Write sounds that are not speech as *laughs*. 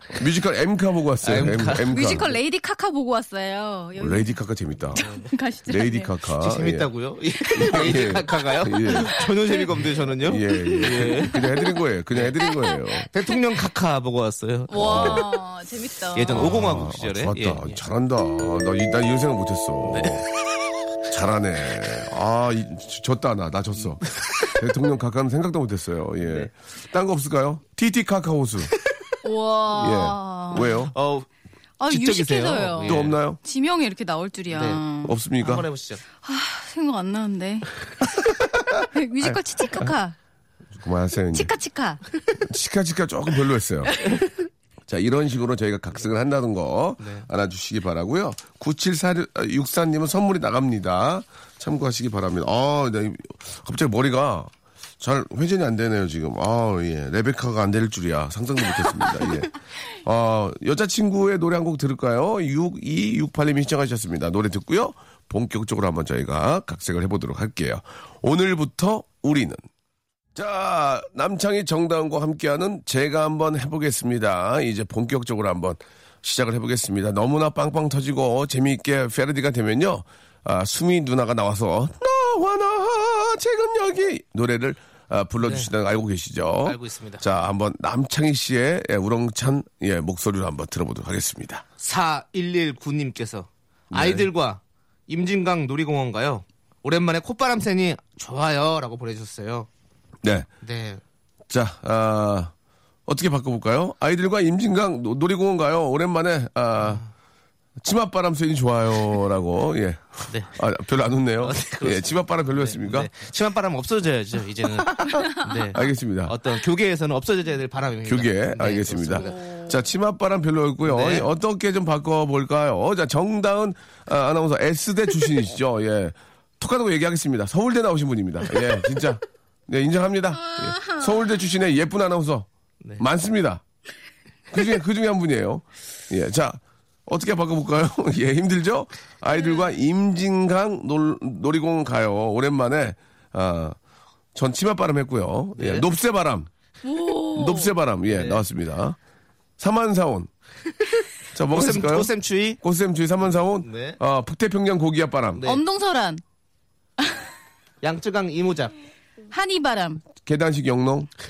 뮤지컬 M카 보고 왔어요. 아, M, M카. M카. 뮤지컬 레이디 카카 보고 왔어요. 여운이 레이디 카카 재밌다. *laughs* 가시질 않네요. 레이디 카카. 혹시 재밌다고요? *laughs* 예. 아, 예. 이제 카카가요? 예. *laughs* 전혀 재미가 없는데 저는요. *laughs* 예. 예, 예. 그냥 해드린 거예요. 그냥 해드린 거예요. 대통령 카카 보고 왔어요. 아. 와, 재밌다. 예전 아, 오공화국 시절에. 좋았다. 예, 예. 잘한다. 나, 이, 나 이런 생각 못했어. 네. *laughs* 잘하네. 아, 이, 지- 졌다, 나. 나 *laughs* 졌어. 대통령 카카는 생각도 못했어요. 예. 네. 딴 거 없을까요? 티티 카카 호수. 와. 예. 왜요? 어, 아, 지적이세요. 유식해져요. 예. 또 없나요? 지명에 이렇게 나올 줄이야. 그러니까? 네. 없습니까? 한번 해보시죠. *laughs* 생각 안 나는데. 네, 뮤지컬 치치카카. 그만하세요. 이제. 치카치카. 치카치카 조금 별로였어요. 자, 이런 식으로 저희가 각색을 한다는 거 알아주시기 바라고요 9764님은 선물이 나갑니다. 참고하시기 바랍니다. 아, 나 이- 갑자기 머리가 잘 회전이 안 되네요, 지금. 아, 예. 레베카가 안 될 줄이야. 상상도 못 했습니다. 예. 어, 여자친구의 노래 한 곡 들을까요? 6268님이 신청하셨습니다. 노래 듣고요. 본격적으로 한번 저희가 각색을 해보도록 할게요. 오늘부터 우리는 자, 남창희 정다운과 함께하는 제가 한번 해보겠습니다. 이제 본격적으로 한번 시작을 해보겠습니다. 너무나 빵빵 터지고 재미있게 페르디가 되면요. 아, 수미 누나가 나와서 너와 나 지금 여기 노래를 아, 불러주시는 거 알고 계시죠? 네. 알고 있습니다. 자, 한번 남창희 씨의 예, 우렁찬 예, 목소리를 한번 들어보도록 하겠습니다. 4119님께서 네. 아이들과 임진강 놀이공원 가요. 오랜만에 콧바람 쐬니 좋아요라고 보내주셨어요. 네. 네. 자, 아, 어떻게 바꿔볼까요? 아이들과 임진강 노- 놀이공원 가요. 오랜만에, 아, 치맛바람 쐬니 좋아요. 라고, 예. 네. 아, 별로 안 웃네요. 네, 그렇습니다. 예, 치맛바람 별로였습니까? 네. 심한 바람 없어져야죠, *laughs* 이제는. 네. 알겠습니다. 어떤 교계에서는 없어져야 될 바람입니다. 교계, 네, 알겠습니다. 그렇습니다. 자, 치맛바람 별로였고요. 네. 예, 어떻게 좀 바꿔볼까요? 자, 정다은 아, 나운서 S대 *laughs* 출신이시죠. 예. 톡하다고 얘기하겠습니다. 서울대 나오신 분입니다. 예, 진짜. 네, 인정합니다. 예. 서울대 출신의 예쁜 아나운서. 네. 많습니다. 그 중에, 그 중에 한 분이에요. 예, 자, 어떻게 바꿔볼까요? *laughs* 예, 힘들죠? 음. 아이들과 임진강 놀, 놀이공원 가요. 오랜만에, 아, 전 치맛바람 했고요. 예, 네. 높새바람. 어. 높새바람, 예, 나왔습니다. *laughs* 삼한사온. 자, 뭐가 꽃샘, 있을까요? 꽃샘 추위. 꽃샘 주의 삼한사온. 네. 아, 북태평양 고기압 바람. 네. 엄동설한. 양쯔강 이모작. 한이바람. 계단식 영농.